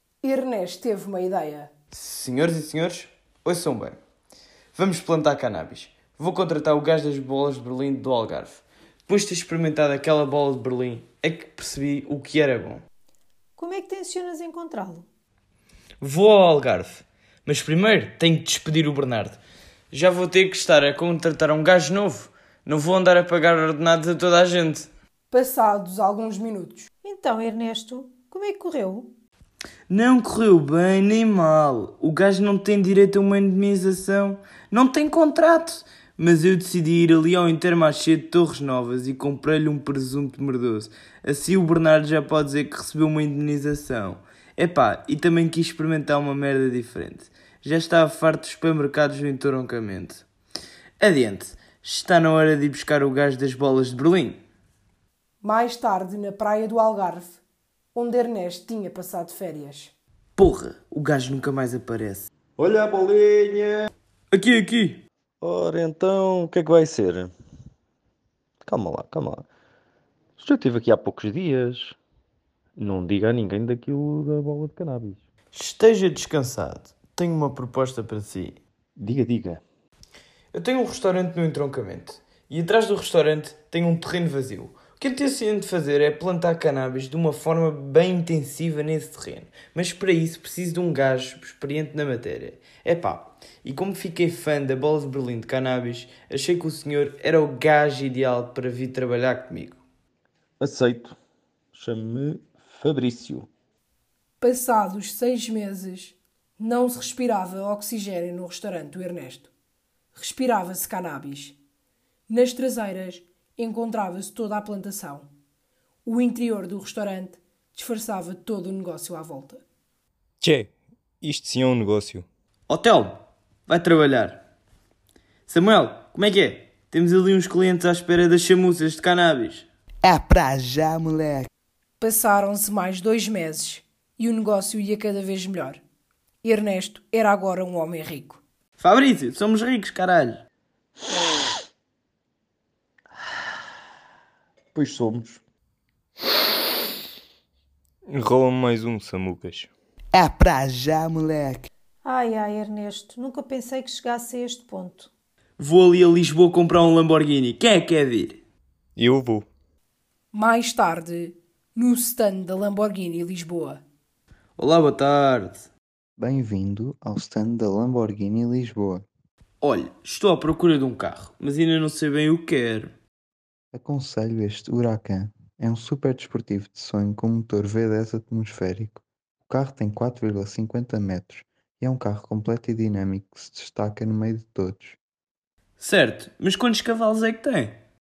Ernesto teve uma ideia. Senhoras e senhores, ouçam bem. Vamos plantar cannabis. Vou contratar o gajo das bolas de Berlim do Algarve. Depois de ter experimentado aquela bola de Berlim, é que percebi o que era bom. Como é que tencionas encontrá-lo? Vou ao Algarve. Mas primeiro tenho que despedir o Bernardo. Já vou ter que estar a contratar um gajo novo. Não vou andar a pagar ordenados a toda a gente. Passados alguns minutos, Então, Ernesto, como é que correu? Não correu bem nem mal. O gajo não tem direito a uma indemnização, não tem contrato. Mas eu decidi ir ali ao Intermarché de Torres Novas e comprei-lhe um presunto merdoso. Assim o Bernardo já pode dizer que recebeu uma indemnização. Epá, e também quis experimentar uma merda diferente. Já estava farto dos supermercados do entroncamento. Adiante, está na hora de ir buscar o gajo das bolas de Berlim. mais tarde na praia do Algarve, onde Ernesto tinha passado férias. Porra, o gajo nunca mais aparece. Olha a bolinha! Aqui, aqui, Ora então, o que é que vai ser? Calma lá, calma lá. Já estive aqui há poucos dias. Não diga a ninguém daquilo da bola de cannabis. Esteja descansado. Tenho uma proposta para si. Diga, diga. Eu tenho um restaurante no entroncamento e atrás do restaurante tenho um terreno vazio. O que eu tenho de fazer é plantar cannabis de uma forma bem intensiva nesse terreno, mas para isso preciso de um gajo experiente na matéria. Epá, e como fiquei fã da bola de Berlim de cannabis, achei que o senhor era o gajo ideal para vir trabalhar comigo. Aceito. Chame-me Fabrício. Passados seis meses, não se respirava oxigênio no restaurante do Ernesto. Respirava-se cannabis. Nas traseiras encontrava-se toda a plantação. O interior do restaurante disfarçava todo o negócio à volta. Tchê, isto sim é um negócio. Hotel, vai trabalhar. Samuel, como é que é? Temos ali uns clientes à espera das chamuças de cannabis. É pra já, moleque. Passaram-se mais dois meses e o negócio ia cada vez melhor. Ernesto era agora um homem rico. Fabrício, somos ricos, caralho. Pois somos. Rola-me mais um, Samucas. É pra já, moleque. Ai, ai, Ernesto, nunca pensei que chegasse a este ponto. Vou ali a Lisboa comprar um Lamborghini. Quem é que quer vir? Eu vou. Mais tarde, no stand da Lamborghini Lisboa, Olá, boa tarde. Bem-vindo ao stand da Lamborghini Lisboa. Olha, estou à procura de um carro, mas ainda não sei bem o que quero. Aconselho este Huracan. É um super desportivo de sonho com motor V10 atmosférico. O carro tem 4,50 metros e é um carro completo e dinâmico que se destaca no meio de todos. Certo, mas quantos cavalos é que tem?